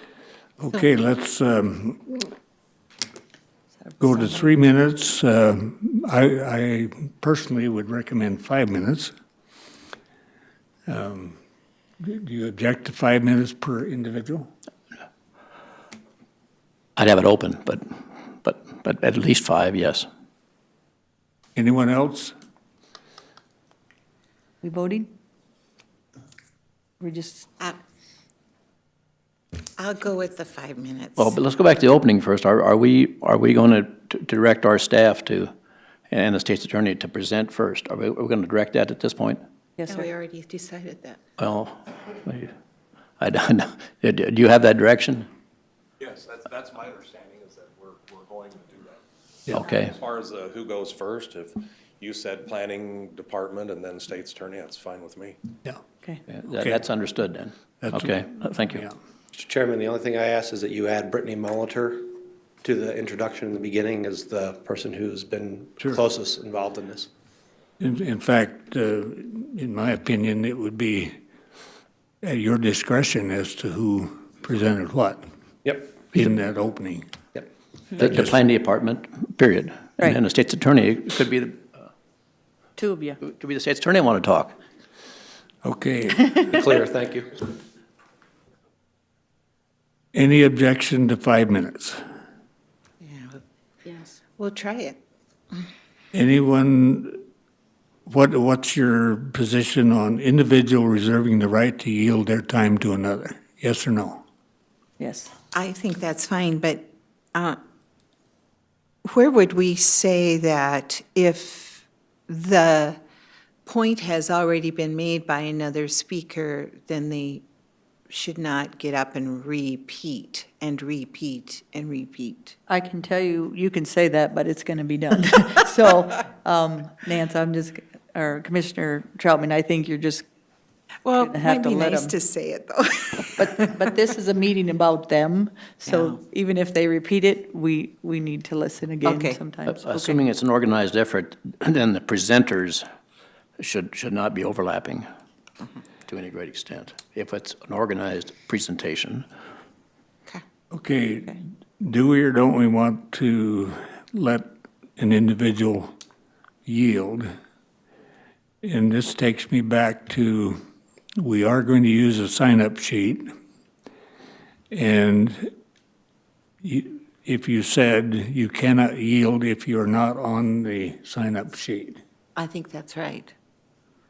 Okay, let's um, go to three minutes. Uh, I I personally would recommend five minutes. Um, Do do you object to five minutes per individual? I'd have it open, but, but, but at least five, yes. Anyone else? We voting? We're just, Uh, I'll go with the five minutes. Well, but let's go back to the opening first. Are, are we, are we going to direct our staff to, and the state's attorney to present first? Are we, are we going to direct that at this point? yes, No, sir. we already decided that. Well, I- I don't know. Do- Do you have that direction? Yes, that's, that's my understanding, is that we're, we're going to do that. Okay, As far as uh, who goes first, if you said planning department and then state's attorney, that's fine with me. Yeah. Okay. That- that's understood then. That's- Okay, thank you. Yeah. Mr. Chairman, the only thing I ask is that you add Brittany Molitor to the introduction in the beginning as the person who's been Sure. closest involved in this. In in fact, uh, in my opinion, it would be at your discretion as to who presented what Yep, in that opening. yep. The the planning department, period. And then the state's attorney could be, the Two of you. could be the state's attorney want to talk. Okay. Clear, thank you. Any objection to five minutes? Yeah. Yes. We'll try it. Anyone, what, what's your position on individual reserving the right to yield their time to another? Yes or no? Yes. I think that's fine, but uh, where would we say that if the point has already been made by another speaker, then they should not get up and repeat and repeat and repeat? I can tell you, you can say that, but it's going to be done. So, um, Nance, I'm just, or Commissioner Troutman, I think you're just, Well, Shouldn't have it'd to be let nice 'em. to say it, though. but, but this is a meeting about them. So even if they repeat it, we, we need to listen again Okay. sometimes. Assuming it's an organized effort, then the presenters should, should not be overlapping to any great extent, if it's an organized presentation. Okay. Okay, do we or don't we want to let an individual yield? And this takes me back to, we are going to use a sign-up sheet. And you- if you said you cannot yield if you're not on the sign-up sheet. I think that's right.